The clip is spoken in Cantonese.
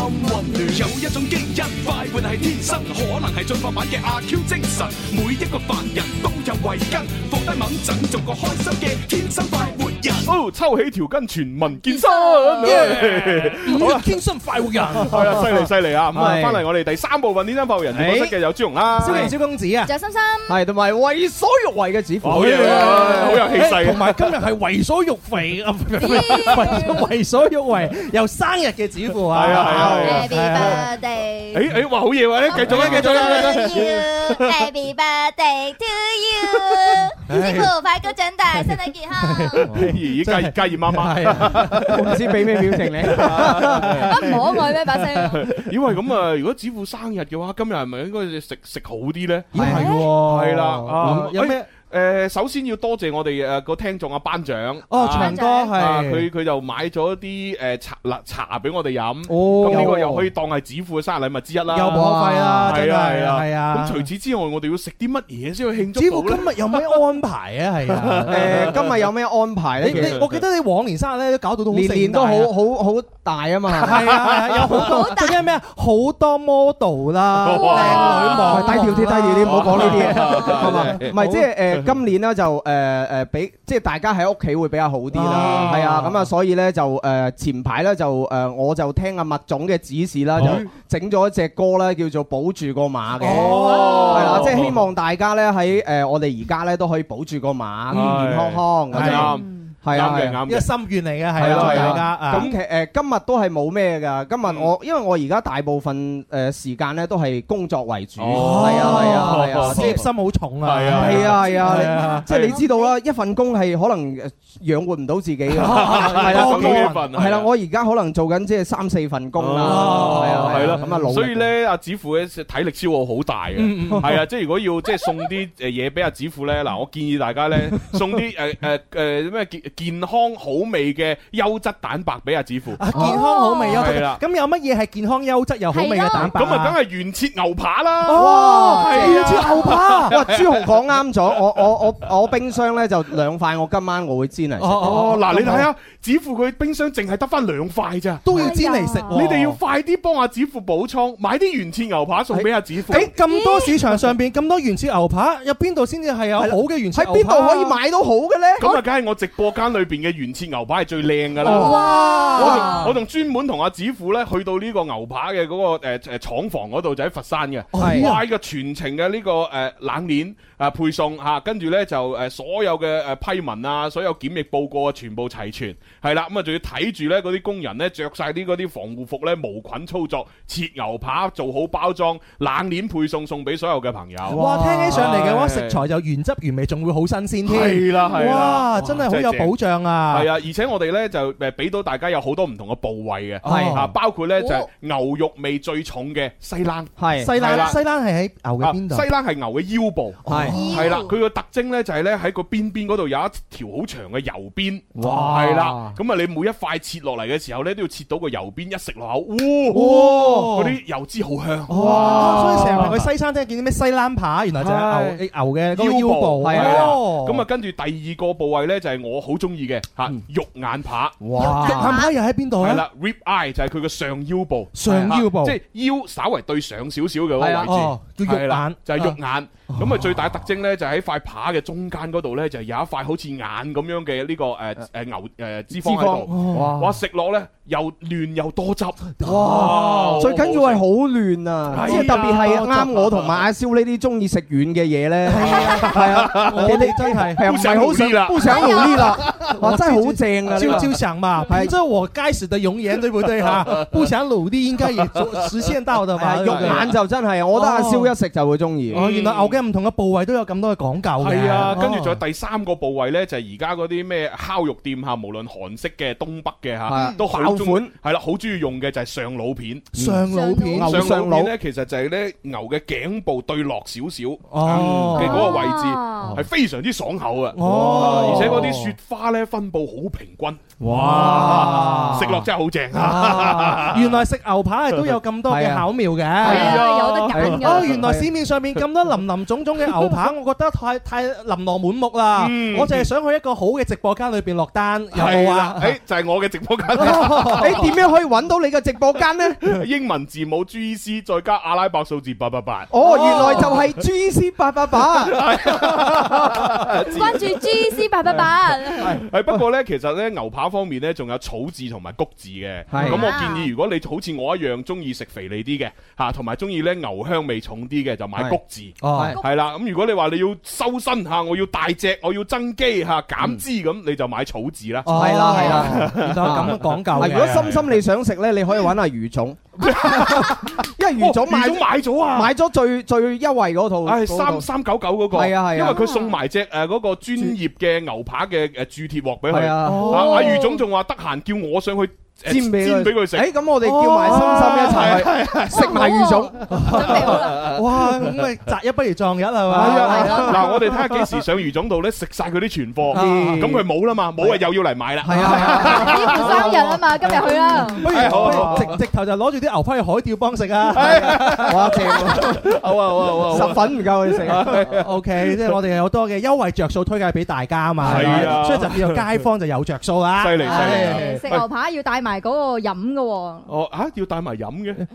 温暖。有一種基因快活係天生，可能係進化版嘅阿 Q 精神。每一個凡人都有慧根，放低猛陣，做個開心嘅天生快活人。哦，抽起條筋全民健身，好啦，天生快 活人，係啊，犀利犀利啊！咁啊，係翻嚟我哋第三部分天生快活人直播室嘅有朱容啦，仲有心心，係同埋為所欲為嘅指父，好嘢好有氣勢同埋今日係為所欲 為啊，唔係唔係為為所欲為，又生日嘅指父啊，係啊係啊 à, 係啊 Happy birthday，誒誒，哇，好嘢喎！繼續啦，繼續啦，繼續啦。 Happy birthday to you，唉師傅快高長大，身體健康。咦，加加熱媽媽，唔知俾咩表情你？唔可愛咩把聲？因為咁啊，如果子父生日嘅話，今日係咪應該食食好啲咧？咦係喎，係啦，啊有咩？誒，首先要多謝我哋誒個聽眾阿班長，哦長哥啊係啊佢佢就買咗啲誒茶嗱茶俾我哋飲，哦咁呢個又可以當係子父嘅生日禮物之一啦，又無可費啦真係係啊係啊係啊咁除此之外，我哋要食啲乜嘢先去慶指祝父到咧今？日有咩安排啊？係啊，誒，今日有咩安排你你咧？我記得你往年生日咧都搞到都好盛年大啊年都好好好大啊嘛，係啊，係啊有好多嗰啲咩啊好多 model 啦，靚哇女喂望低調啲，低調啲，唔好講呢啲嘢，係嘛？係唔係即係誒，今年咧就誒誒，俾即係大家喺屋企會比較好啲啦啊，係啊，咁啊，所以咧就誒前排咧就誒，我就聽阿麥總嘅指示啦，就整咗一隻歌咧，叫做《保住個馬》嘅，係啦，即係希望大家咧喺誒我哋而家咧都可以保住個馬，健健康康咁樣 Ừ. 啱。係啊，啱嘅係啱啊嘅一個心願嚟嘅係啊係啊祝大係家啊啊咁其誒今日都係冇咩㗎，今日我因為我而家大部分誒時間咧都係工作為主，係啊係啊係啊，事業心好重啊，係啊係係啊啊，即係你知道啦，一份工係可能誒養活唔到自己嘅，係多過一份係啦，我而家可能做緊即係三四份工啦，係啊係係啦，啦，咁啊努力所以咧，阿子富咧體力消耗好大嘅，嗯嗯係啊，即係如果要即係送啲誒嘢俾阿子富咧，嗱，我建議大家 咧送啲呃誒誒誒咩健健康好味嘅優質蛋白俾阿子富，啊健康好味優係質啦，咁有乜嘢係健康優質又好味嘅蛋白咁啊？啊，梗係原切牛扒啦，哇！係啊牛扒， 哇！朱紅講啱咗，我我我我冰箱咧就兩塊，我今晚我會煎嚟食。哦，嗱，啊你睇下，子富佢冰箱淨係得翻兩塊咋，哦都要煎嚟食喎你哋要快啲幫阿子富補倉，買啲原切牛扒送俾阿子富。誒咁 多市場上邊咁多原始牛扒，有邊度先至係有好嘅原始牛扒？喺邊度可以買到好嘅咧？咁啊，梗係我直播間裏邊嘅原切牛扒係最靚噶啦！哦哇我仲我仲專門同阿子富咧去到呢個牛扒嘅嗰個誒誒廠房嗰度，就喺佛山嘅，係啊哇！呢個全程嘅呢個誒冷鏈啊配送嚇，跟住咧就誒所有嘅誒批文啊，所有檢疫報告啊，全部齊全，係啦，咁啊仲要睇住咧嗰啲工人咧着晒啲嗰啲防護服咧，無菌操作切牛扒，做好包裝，冷鏈配送送俾所有嘅朋友。哇！聽起上嚟嘅話，食係材就原汁原味，仲會好新鮮添。係啦係啦哇！真係好有保障啊！係啊，而且我哋咧就誒俾到大家有好多唔同嘅部位嘅，係啊，包括咧就係哦牛肉味最重嘅西冷，係西係啦冷西冷係喺牛嘅邊度？西冷係牛嘅腰部，哦係係啦，佢個特徵咧就係咧喺個邊邊嗰度有一條好長嘅油邊，哇係啦，咁啊你每一塊切落嚟嘅時候咧都要切到個油邊，一食落口，哇，哇嗰啲油脂好香，哦哇！所以成日去西餐廳見啲咩西冷扒，原來就係牛牛嘅嗰個腰部。係啊，哦嗯咁啊跟住第二個部位咧就係我好中意嘅嚇肉眼扒，哇！肉眼扒又喺邊度咧？係啦，rib eye 就係佢嘅上腰部，哦上腰部啊即係腰稍為對上少少嘅嗰個係啊哦位置，叫肉係啦眼哦就係肉眼。咁啊，最大特徵咧就喺塊扒嘅中間嗰度咧，就有一塊好似眼咁樣嘅呢個誒誒牛誒脂脂肪喺度肪。哦哇哇！食落咧又嫩又多汁。哇！哦最緊要係好亂啊，即係特別係啱我同埋阿蕭呢啲中意食軟嘅嘢咧，係啊，我哋真係係啊，唔係好想不想努力啦，哇！真係好正啊！就就想嘛，凭着我该死的容颜，对不对哈？不想努力，應該也做實現到的嘛。肉眼就真係，我覺得阿蕭一食就會中意。哦，原來牛嘅唔同嘅部位都有咁多嘅講究嘅。哦係啊，跟住仲有第三個部位咧，就係而家嗰啲咩烤肉店嚇，無論韓式嘅、東北嘅嚇啊，都好爆中款係啦，好中意用嘅就係上腦片。上腦片上牛上腦腦片咧，其實就係咧牛嘅頸部對落少少哦嗯嘅嗰個位置，哦係非常之爽口啊！哦而且嗰啲雪花家咧分布好平均，哇食落真係好正 啊 啊！原來食牛排都有咁多嘅巧妙嘅，係啊係啊有得揀㗎哦，原來市面上面咁多林林種種嘅牛排，我覺得太太琳琅滿目啦。嗯我就係想去一個好嘅直播間裏邊落單，有係冇啦啊？，誒就係我嘅直播間。誒點樣可以揾到你嘅直播間呢？ 英文字母 G C 再加阿拉伯數字八八八。哦，原來就係 G C 八八八，關注 G C 八八八。係不過咧，其實咧牛扒方面咧，仲有草字同埋谷字嘅。係咁我建議，如果你好似我一樣中意食肥膩啲嘅嚇，同埋中意咧牛香味重啲嘅，就買谷字。哦係係啦，咁如果你話你要修身嚇，我要大隻，我要增肌嚇，減脂咁，你就買草哦字啦。係啦係啦，原來有咁嘅講究嘅啊如果深深你想食 咧，你可以揾阿余總，因為余總買余總買哦咗啊買咗最最優惠嗰套，唉，嗰套哎三三九九嗰個，係啊係啊因為佢送埋只誒嗰個專業嘅牛扒嘅誒鑄鐵鍋俾佢。係啊啊哦阿余總仲話得閒叫我上去誒煎俾哎煎俾佢食。哦啊誒咁我哋叫埋深深一齊去食埋魚種，哇，咁咪擇一不如撞一係嘛？啊啊嗱，我哋睇下幾時上余總度咧食晒佢啲 存貨，啊咁佢冇啦嘛，冇啊又要嚟買啦。係呢個生日啊嘛，今日去啦。不如不如直直頭就攞住啲牛排去海釣幫食啊！哇正好啊好啊好啊十粉唔夠佢食啊 OK，即係我哋有好多嘅優惠着數推介俾大家啊嘛，係啊所以就叫做街坊就有着數啦。啊犀利犀係利食牛排要帶埋嗰個飲嘅喎，哦啊，要帶埋飲嘅。